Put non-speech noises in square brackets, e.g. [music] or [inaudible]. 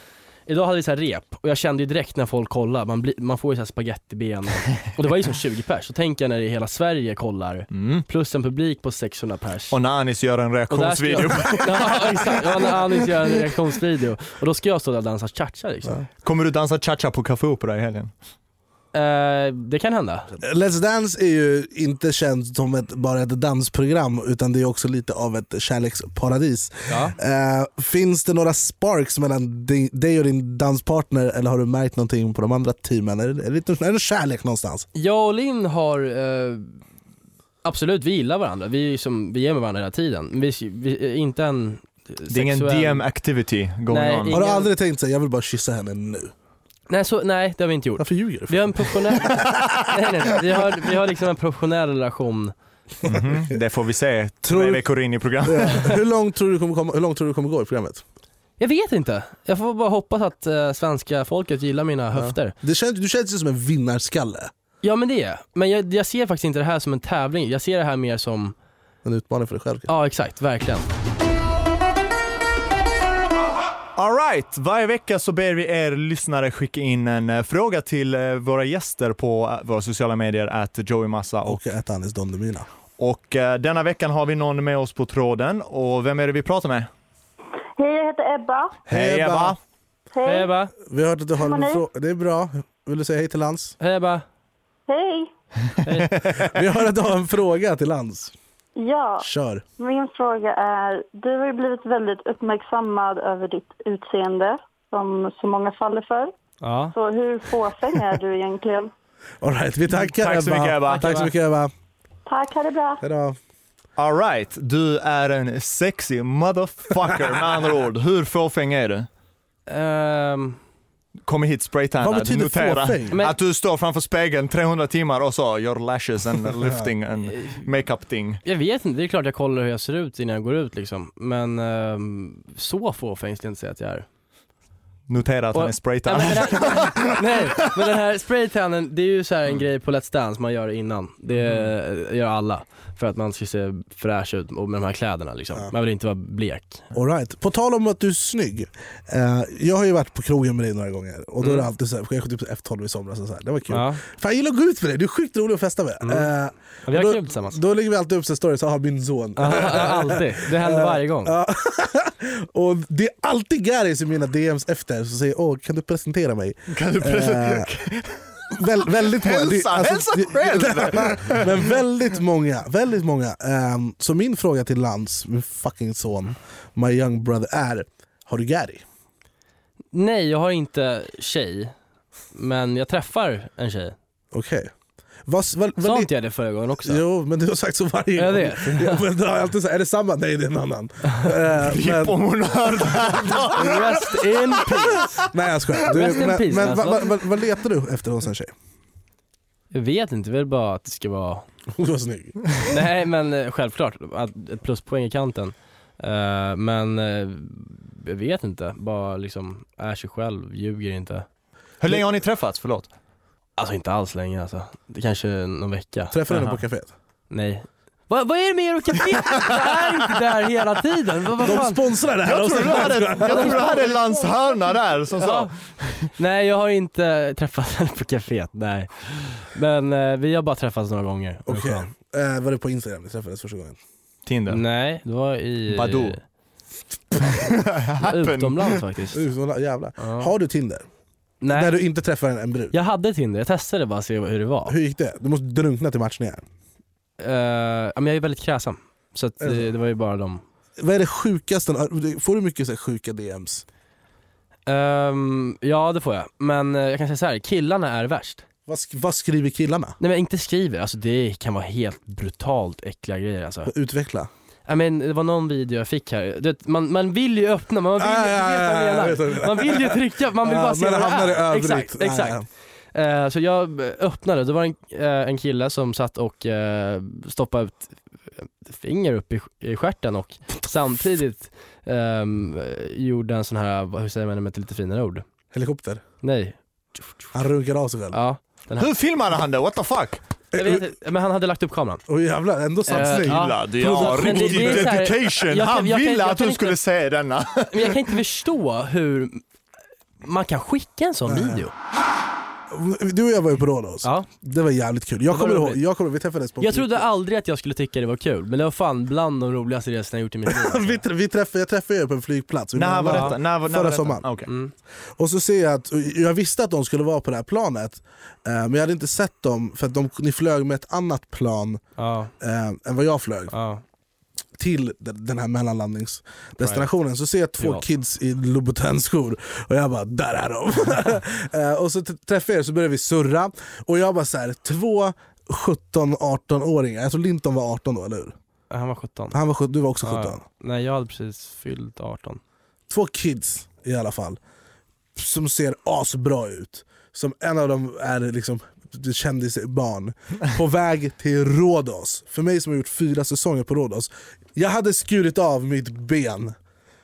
Idag hade vi så här rep och jag kände ju direkt när folk kollar, man, blir- man får ju så här spagettiben och, och det var ju som 20 pers, så tänker jag när det är hela Sverige kollar, Mm. plus en publik på 600 pers Och när Anis gör en där ska reaktionsvideo. [laughs] Jag, ja, exakt. Ja, när Anis gör en reaktionsvideo. Och då ska jag stå där och dansa cha-cha liksom. [laughs] Kommer du dansa cha-cha på Café Opera i helgen? Eh, det kan hända. Let's Dance är ju inte känt som ett, bara ett dansprogram utan det är också lite av ett kärleksparadis. Ja. Eh, finns det några sparks mellan di- dig och din danspartner eller har du märkt någonting på de andra teamen? Är det, är det, är det någon kärlek någonstans? Jag och Linn har, eh, absolut vi gillar varandra. Vi är, ju som, vi är med varandra hela tiden. Men Vi, vi är inte en Det är ingen DM activity going Nej, on. i- Har du Ingen- aldrig tänkt sig jag vill bara kyssa henne nu? Nej, så, nej, det har vi inte gjort. Varför ljuger du? Vi har [laughs] en professionell, nej, nej, nej. Vi, har, vi har liksom en professionell relation. Mhm. Det får vi se Tror- tre veckor in i programmet. Ja. hur, långt tror du kommer komma, hur långt tror du kommer gå i programmet? Jag vet inte. Jag får bara hoppas att eh, svenska folket gillar mina höfter. Det känns, du känns ju som en vinnarskalle. Ja men det är jag. Men jag, jag ser faktiskt inte det här som en tävling. Jag ser det här mer som, En utmaning för dig själv. ja exakt, verkligen. Alright, varje vecka så ber vi er lyssnare skicka in en eh, fråga till eh, våra gäster på eh, våra sociala medier, att Joey Massa. Och, Och äta Anis Don Demina. och eh, denna veckan har vi någon med oss på tråden. Och vem är det vi pratar med? Hej, jag heter Ebba. Hej Ebba! Hej Ebba, Vi har hört att du har Hej, en hej. fråga. Det är bra. Vill du säga hej till Lans? hej Ebba. Hej! Vi har hört att du har en fråga till Lans. Ja, Kör. min fråga är... Du har ju blivit väldigt uppmärksammad över ditt utseende som så många faller för. Ja. Så hur fåfäng är du egentligen? All right, vi tackar Tack så mycket, Ebba. Tack så mycket Ebba. Tack, ha det bra! Hejdå. Alright, du är en sexy motherfucker med andra ord. Hur fåfäng är du? Ehm, Kommer hit spraytannad. Vad betyder Notera fåfäng? Men- Att du står framför spegeln 300 timmar och så your lashes and lifting and makeup thing. jag vet inte, det är klart jag kollar hur jag ser ut innan jag går ut liksom. Men ehm, så fåfäng skulle jag inte säga att jag är. Notera att Och- han är Nej spraytannad. men, den här, [laughs] nej, men den här spraytannen, det är ju så här en grej på Let's Dance man gör innan. Det gör alla. För att man ska se fräsch ut och med de här kläderna liksom. Man vill inte vara blek. All right. På tal om att du är snygg. Eh, jag har ju varit på krogen med dig några gånger och då Mm. är det alltid såhär, kanske typ F12 i somras, och så här. det var kul. Ja. Fan jag gillar att gå ut med dig, du är sjukt rolig att festa med. Mm. Eh, Vi har då, kul tillsammans. Då lägger vi alltid upp så här stories, har min son. Alltid, det händer varje gång. Ja. och det är alltid Garys i mina DMs efter som säger åh kan du presentera mig? Eh, Kan du presentera? Väl, väldigt många. Hälsa- Det- alltså, hälsa det- själv! [laughs] men väldigt många. Väldigt många. Ehm, så min fråga till Lans, min fucking son, my young brother är, har du Gary? Nej, jag har inte tjej. Men jag träffar en tjej. Okej. Vad, vad, vad, Sa inte jag det förra gången också? Jo, men du har sagt så varje Ja, gång. det [laughs] Ja, men du har alltid sagt, är det samma? Nej, det är en annan. [laughs] Eh, men, Om hon hör det här då. [laughs] Rest in peace. nej, jag skojar. Du, Rest in men peace, men alltså. vad, vad, vad, vad letar du efter hos en tjej? Jag vet inte, väl bara att det ska vara... Du var snygg. Nej men eh, självklart, att- ett pluspoäng i kanten. Eh, men eh, jag vet inte, bara liksom är sig själv, ljuger inte. Hur länge har ni träffats? Förlåt. Alltså inte alls länge alltså. Det kanske är någon vecka. Träffade henne Jaha. på kaféet. Nej. Va, vad är det med er och kaféet? [laughs] Jag är inte där hela tiden. Va, vad De fan? sponsrar det här. Jag Och tror så- du [laughs] hade, jag tror du hade Lans hörna där som sa. Ja. Nej jag har inte träffat henne [laughs] på kaféet, nej. Men eh, vi har bara träffats några gånger. Okej. Eh, var det på Instagram vi träffades första gången? Tinder. Nej, det var i... eh, Badoo. Utomlands [laughs] faktiskt. Uh, så jävlar. Ja. Har du Tinder? Där Nej, du inte träffar en, en brud? jag hade Tinder, jag testade bara se hur det var. Hur gick det? Du måste drunkna till matchningar. Eh, ja, men jag är väldigt kräsen. Så att, eh, Är det det, det var ju bara dem. Vad är det sjukaste? Får du mycket så här sjuka DMs? Ehm, ja det får jag, men eh, jag kan säga så här, killarna är värst. Vad, sk- vad skriver killarna? Nej men inte skriver, alltså det kan vara helt brutalt äckliga grejer alltså. Utveckla. Ja, men det var någon video jag fick här, du vet, man, man vill ju öppna, man vill ju, du vet vad jag menar. Man vill ju trycka, man vill bara se Ah, men vad det hamnar i är. övrigt. Ah, Exakt, Ja, exakt. ja. Eh, Så jag öppnade, det var en, eh, en kille som satt och eh, stoppade ut ett finger upp i, i stjärten och [laughs] samtidigt ehm, gjorde en sån här, vad- hur säger man det med ett lite finare ord? Helikopter? Nej. Han runkade av sig själv? Ja. Hur filmade han det? What the fuck? Jag vet, inte, men han hade lagt upp kameran. Åh jävlar, ändå Eh, ja. Gilla, det ja, Men det- riktig det är så här- dedication. jag kan- Han jag kan- ville jag att du kan inte- skulle se denna. Men jag kan inte förstå hur man kan skicka en sån video. Du och jag var ju på Rhodos. Ja. Det var jävligt kul. Jag Det kommer var ihåg, roligt. jag kommer, vi träffades på Jag trodde aldrig att jag skulle tycka det var kul, men det var fan bland de roligaste resorna jag gjort i mitt liv. [laughs] vi, tr- vi träffade, jag träffade er på en flygplats. Vi När var var- detta? När, var- när var Förra detta? sommaren. Ah, okej. Mm. Och så ser jag att, jag visste att de skulle vara på det här planet, eh, men jag hade inte sett dem för att de, ni flög med ett annat plan [laughs] Ja, eh, än vad jag flög ja. till d- den här mellanlandningsdestinationen. Så ser jag två Privat. kids i Louboutin-skor och jag bara “där är de”. Eh, och så t- träffar jag er så börjar vi surra och jag bara så här, två 17-18-åringar, jag tror Linton var 18 då, eller hur? Han var 17. Han var, sjut- du var också 17? Ja, nej, jag hade precis fyllt 18. två kids i alla fall som ser asbra ut. Som en av dem är liksom kändisbarn på väg till Rhodos. För mig som har gjort fyra säsonger på Rhodos. Jag hade skurit av mitt ben